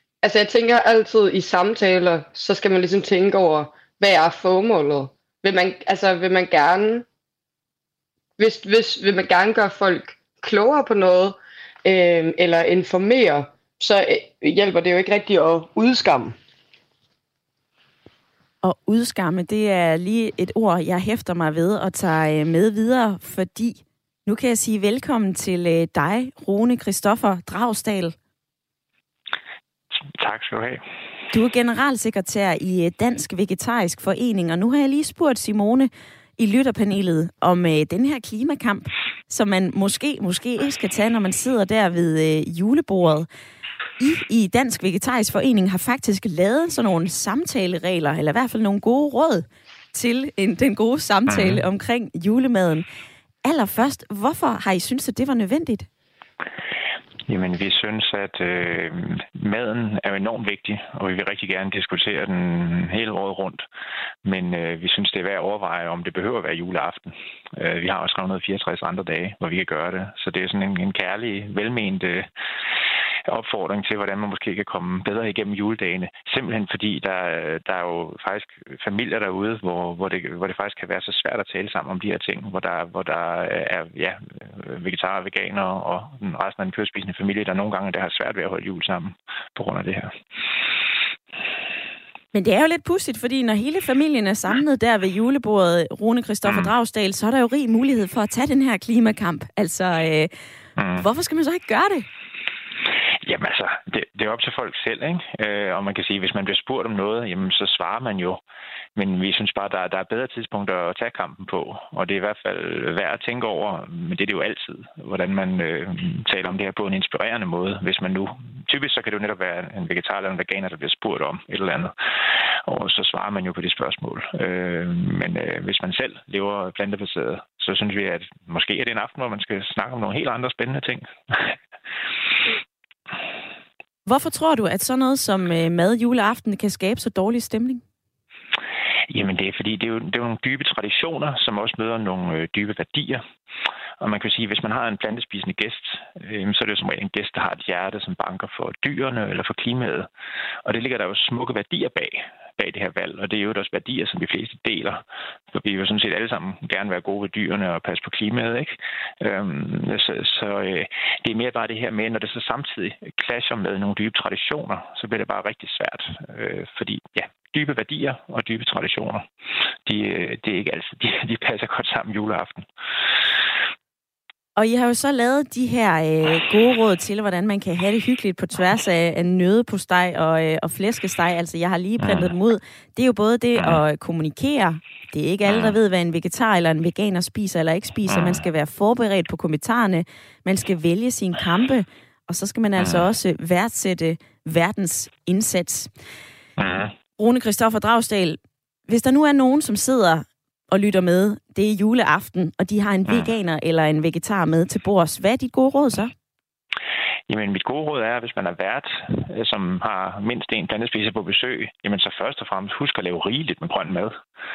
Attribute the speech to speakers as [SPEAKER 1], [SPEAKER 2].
[SPEAKER 1] altså, jeg tænker altid i samtaler, så skal man ligesom tænke over, hvad er formålet? Vil man, altså, vil man gerne, hvis, hvis, vil man gerne gøre folk klogere på noget, øhm, eller informere, så øh, hjælper det jo ikke rigtigt at udskamme.
[SPEAKER 2] Og udskamme, det er lige et ord, jeg hæfter mig ved og tager øh, med videre, fordi nu kan jeg sige velkommen til øh, dig, Rune Christoffer Dragsdal.
[SPEAKER 3] Tak skal du have.
[SPEAKER 2] Du er generalsekretær i Dansk Vegetarisk Forening, og nu har jeg lige spurgt Simone i lytterpanelet om øh, den her klimakamp, som man måske, måske ikke skal tage, når man sidder der ved øh, julebordet. I i Dansk Vegetarisk Forening har faktisk lavet sådan nogle samtaleregler, eller i hvert fald nogle gode råd til en, den gode samtale mm. omkring julemaden. Allerførst, hvorfor har I synes, at det var nødvendigt?
[SPEAKER 3] Jamen, vi synes, at øh, maden er enormt vigtig, og vi vil rigtig gerne diskutere den hele året rundt. Men øh, vi synes, det er værd at overveje, om det behøver at være juleaften. Øh, vi har også 364 andre dage, hvor vi kan gøre det. Så det er sådan en, en kærlig, velment øh, opfordring til, hvordan man måske kan komme bedre igennem juledagene. Simpelthen fordi, der, der er jo faktisk familier derude, hvor, hvor, det, hvor det faktisk kan være så svært at tale sammen om de her ting, hvor der, hvor der øh, er ja, vegetarer veganer og resten af den kødspisende familie, der nogle gange der har svært ved at holde jul sammen på grund af det her.
[SPEAKER 2] Men det er jo lidt pudsigt, fordi når hele familien er samlet der ved julebordet, Rune Christoffer mm. Dragsdal, så er der jo rig mulighed for at tage den her klimakamp. Altså, øh, mm. hvorfor skal man så ikke gøre det?
[SPEAKER 3] Jamen altså, det, det er op til folk selv, ikke? Øh, og man kan sige, hvis man bliver spurgt om noget, jamen så svarer man jo. Men vi synes bare, der, der er bedre tidspunkter at tage kampen på. Og det er i hvert fald værd at tænke over, men det er det jo altid, hvordan man øh, taler om det her på en inspirerende måde. Hvis man nu, typisk så kan det jo netop være en vegetar eller en veganer, der bliver spurgt om et eller andet. Og så svarer man jo på det spørgsmål. Øh, men øh, hvis man selv lever plantebaseret, så synes vi, at måske er det en aften, hvor man skal snakke om nogle helt andre spændende ting.
[SPEAKER 2] Hvorfor tror du, at sådan noget som øh, mad juleaften kan skabe så dårlig stemning?
[SPEAKER 3] Jamen det er fordi, det er, jo, det er jo nogle dybe traditioner, som også møder nogle øh, dybe værdier. Og man kan sige, at hvis man har en plantespisende gæst, øh, så er det jo som regel en gæst, der har et hjerte, som banker for dyrene eller for klimaet. Og det ligger der jo smukke værdier bag bag det her valg, og det er jo også værdier, som de fleste deler. For vi vil sådan set alle sammen gerne være gode ved dyrene og passe på klimaet, ikke? Øhm, så så øh, det er mere bare det her med, når det så samtidig clasher med nogle dybe traditioner, så bliver det bare rigtig svært. Øh, fordi ja, dybe værdier og dybe traditioner, de, øh, det er ikke altid, de, de passer godt sammen juleaften.
[SPEAKER 2] Og I har jo så lavet de her øh, gode råd til, hvordan man kan have det hyggeligt på tværs af, af nødepostej og, øh, og flæskesteg. Altså, jeg har lige printet dem ud. Det er jo både det at kommunikere. Det er ikke alle, der ved, hvad en vegetar eller en veganer spiser eller ikke spiser. Man skal være forberedt på kommentarerne. Man skal vælge sin kampe. Og så skal man altså også værdsætte verdens indsats. Rune Christoffer Dragsdal, hvis der nu er nogen, som sidder og lytter med, det er juleaften, og de har en veganer eller en vegetar med til bords. Hvad er dit gode råd så?
[SPEAKER 3] Jamen, mit gode råd er, at hvis man er vært, øh, som har mindst en plantespiser på besøg, jamen så først og fremmest husk at lave rigeligt med grøn mad.